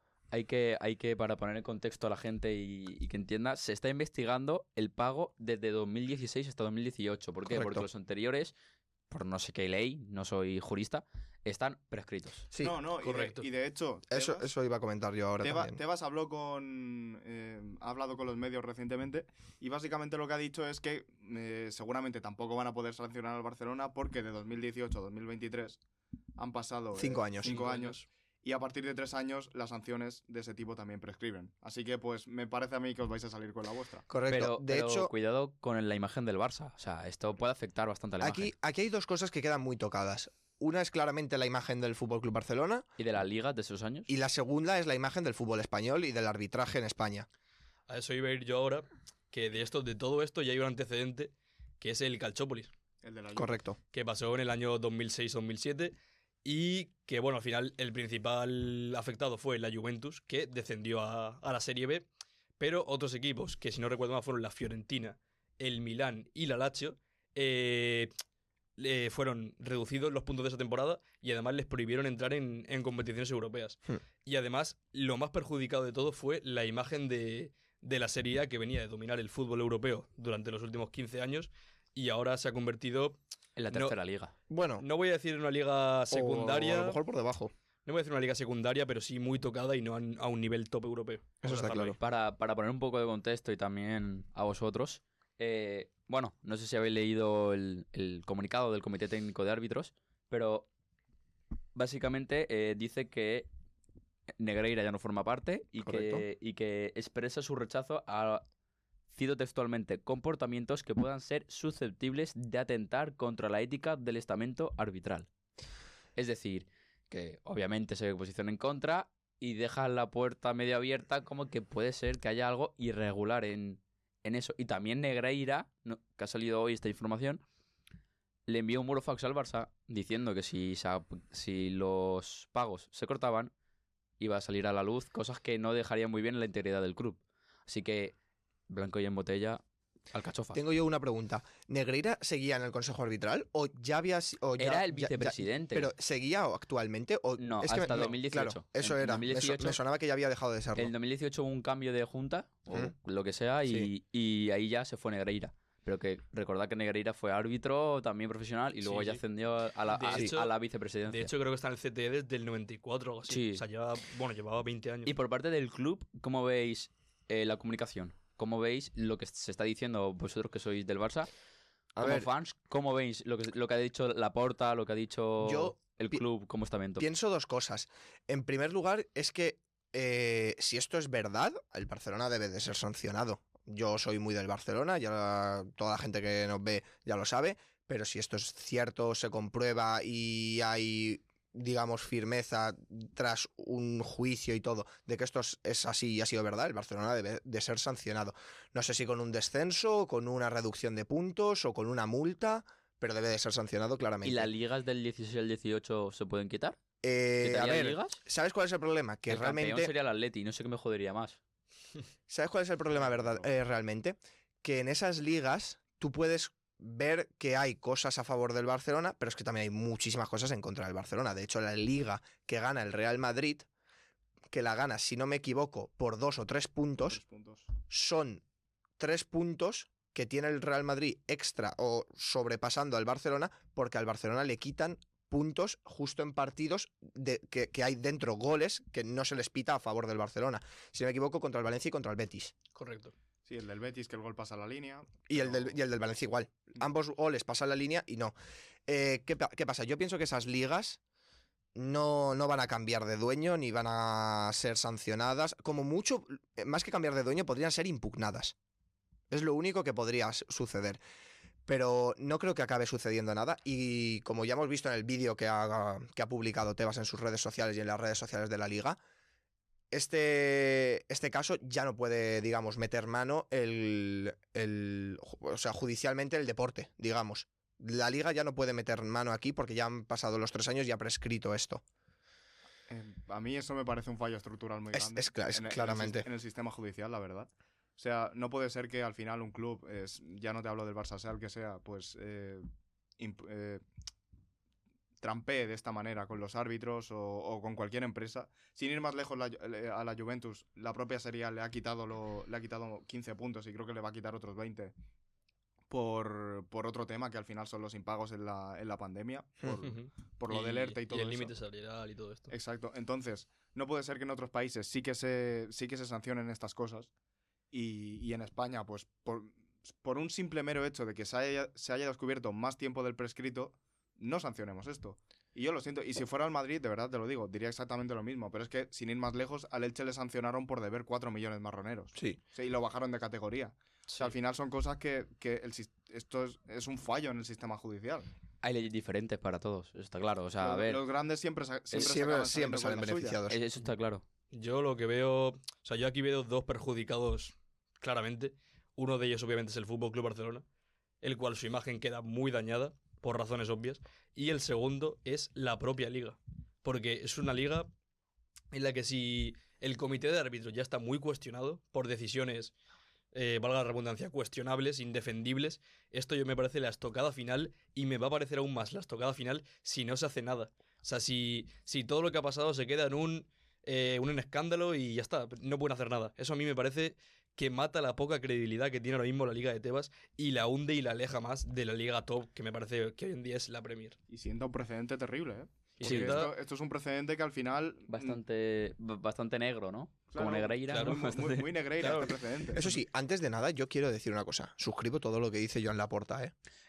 Hay que, hay que, para poner en contexto a la gente y, y que entienda, se está investigando el pago desde 2016 hasta 2018. ¿Por qué? Correcto. Porque los anteriores, por no sé qué ley, no soy jurista, están prescritos. Sí, no, no, y de- correcto. Y de, hecho, eso, Tebas- eso iba a comentar yo ahora Teba- también. Tebas habló con. eh, ha hablado con los medios recientemente y básicamente lo que ha dicho es que eh, seguramente tampoco van a poder sancionar al Barcelona porque de 2018 a 2023 han pasado. eh, Cinco años. Cinco años. Y a partir de tres años las sanciones de ese tipo también prescriben. Así que, pues, me parece a mí que os vais a salir con la vuestra. Correcto. Pero, de pero hecho, cuidado con la imagen del Barça. O sea, esto puede afectar bastante a la aquí, imagen. aquí hay dos cosas que quedan muy tocadas. Una es claramente la imagen del Fútbol Club Barcelona ¿Y de la liga de esos años? y la segunda es la imagen del fútbol español y del arbitraje en España. A eso iba a ir yo ahora. Que de esto, de todo esto, ya hay un antecedente que es el Calchópolis. El de la Juve. Correcto. que pasó en el año 2006-2007 y que, bueno, al final el principal afectado fue la Juventus, que descendió a, a la Serie B, pero otros equipos, que si no recuerdo mal fueron la Fiorentina, el Milán y la Lazio, eh, le fueron reducidos los puntos de esa temporada y además les prohibieron entrar en, en competiciones europeas. Hmm. Y además, lo más perjudicado de todo fue la imagen de, de la Serie A que venía de dominar el fútbol europeo durante los últimos 15 años y ahora se ha convertido En la no. tercera liga. Bueno, no voy a decir una liga o secundaria. a lo mejor por debajo. No voy a decir una liga secundaria, pero sí muy tocada y no an- a un nivel top europeo. Eso Vamos a está dejarlo claro. ahí. Para, para poner un poco de contexto y también a vosotros, eh, bueno, no sé si habéis leído el, el comunicado del Comité Técnico de Árbitros, pero básicamente eh, dice que Negreira ya no forma parte y que, Correcto. y que expresa su rechazo a, cito textualmente, comportamientos que puedan ser susceptibles de atentar contra la ética del estamento arbitral. Es decir, que obviamente se posiciona en contra y deja la puerta medio abierta como que puede ser que haya algo irregular en, en eso. Y también Negreira, no- que ha salido hoy esta información, le envió un muro fax al Barça diciendo que si, se ap- si los pagos se cortaban, iba a salir a la luz cosas que no dejarían muy bien la integridad del club. Así que, blanco y en botella, al cachofa. Tengo yo una pregunta. ¿Negreira seguía en el Consejo Arbitral o ya había si- o ya- Era el ya- ya- vicepresidente. pero seguía o actualmente o No, me- hasta 2018. claro, eso En era. me so- 2018 Me, sonaba que ya había dejado de serlo. En 2018 hubo un cambio de junta, o Ujú. lo que sea, y, Sí. y ahí ya se fue Negreira. Pero que recordad que Negreira fue árbitro también profesional y luego Sí, ya sí. ascendió a la, De a- hecho- a la vicepresidencia. De hecho, creo que está en el CTE desde el 94 o algo así. Sí. O sea, llevaba, bueno, llevaba 20 años. Y por parte del club, ¿cómo veis eh, la comunicación? ¿Cómo veis lo que se está diciendo vosotros que sois del Barça? A como ver. fans, ¿cómo veis lo que, lo que ha dicho Laporta, lo que ha dicho Yo el pi- club como estamento? Pienso dos cosas. En primer lugar, es que eh, si esto es verdad, el Barcelona debe de ser sancionado. Yo soy muy del Barcelona, ya toda la gente que nos ve ya lo sabe, pero si esto es cierto, se comprueba y hay, digamos, firmeza tras un juicio y todo, de que esto es, es así y ha sido verdad, el Barcelona debe de ser sancionado. No sé si con un descenso, o con una reducción de puntos o con una multa, pero debe de ser sancionado claramente. ¿Y las ligas del 16 al 18 se pueden quitar? Eh, a ¿Quitarían ver, ligas? ¿Sabes cuál es el problema? Que el campeón realmente. sería el Atleti, no sé qué me jodería más. ¿Sabes cuál es el problema verdad, eh, realmente? Que en esas ligas tú puedes ver que hay cosas a favor del Barcelona, pero es que también hay muchísimas cosas en contra del Barcelona. De hecho, la liga que gana el Real Madrid, que la gana, si no me equivoco, por dos o tres puntos, Tres puntos. son tres puntos que tiene el Real Madrid extra o sobrepasando al Barcelona, porque al Barcelona le quitan puntos justo en partidos de- que, que hay dentro goles que no se les pita a favor del Barcelona. Si no me equivoco, contra el Valencia y contra el Betis. Correcto. Sí, el del Betis, que el gol pasa a la línea. Y el del, Pero- y el del Valencia igual. Ambos goles pasan la línea y no. Eh, ¿qué, pa- qué pasa? Yo pienso que esas ligas no, no van a cambiar de dueño ni van a ser sancionadas. Como mucho, eh, más que cambiar de dueño, podrían ser impugnadas. Es lo único que podría s- suceder. Pero no creo que acabe sucediendo nada. Y como ya hemos visto en el vídeo que ha, que ha publicado Tebas en sus redes sociales y en las redes sociales de la liga, este, este caso ya no puede, digamos, meter mano el, el- ju- O sea, judicialmente el deporte, digamos. La liga ya no puede meter mano aquí porque ya han pasado los tres años y ha prescrito esto. Eh, a mí eso me parece un fallo estructural muy Es- grande. es cla- es en el- en el sis- claramente. En el, sistema judicial, la verdad. O sea, no puede ser que al final un club, es, ya no te hablo del Barça, sea el que sea, pues eh, imp- eh, trampee de esta manera con los árbitros o, o con cualquier empresa. Sin ir más lejos la Ju- le- a la Juventus, la propia Serie A le ha quitado, lo, le ha quitado 15 puntos y creo que le va a quitar otros 20 por, por otro tema que al final son los impagos en la, en la pandemia, por, Ujú. por lo del ERTE y todo Y el eso. límite salarial y todo esto. Exacto. Entonces, no puede ser que en otros países sí que se, sí que se sancionen estas cosas. Y, y en España, pues, por, por un simple mero hecho de que se haya, se haya descubierto más tiempo del prescrito, no sancionemos esto. Y yo lo siento. Y si fuera al Madrid, de verdad te lo digo, diría exactamente lo mismo. Pero es que, sin ir más lejos, al Elche le sancionaron por deber 4 millones marroneros. Sí. Sí, y lo bajaron de categoría. O sea, al final son cosas que, que el sis- esto es, es un fallo en el sistema judicial. Hay leyes diferentes para todos, está claro. O sea, a Los- ver, los grandes siempre, sa- siempre, se Siempre, acaban siempre salen saliendo con la suya. beneficiados. eso está claro. Yo lo que veo, o sea, yo aquí veo dos perjudicados claramente. Uno de ellos obviamente es el Fútbol Club Barcelona, el cual su imagen queda muy dañada por razones obvias, y el segundo es la propia liga, porque es una liga en la que si el comité de árbitros ya está muy cuestionado por decisiones eh, valga la redundancia, cuestionables, indefendibles. Esto yo me parece la estocada final y me va a parecer aún más la estocada final si no se hace nada. O sea, si, si todo lo que ha pasado se queda en un, eh, un escándalo y ya está, no pueden hacer nada. Eso a mí me parece que mata la poca credibilidad que tiene ahora mismo la Liga de Tebas y la hunde y la aleja más de la Liga Top, que me parece que hoy en día es la Premier. Y sienta un precedente terrible, ¿eh? Y Sí, Porque sienta- esto, esto es un precedente que al final. mm, Bastante, ba- bastante negro, ¿no? claro, como Negreira. claro, ¿no? muy- muy, muy, Bastante- negreira Claro. este precedente. Eso sí, antes de nada, yo quiero decir una cosa. Suscribo todo lo que dice Joan Laporta, ¿eh?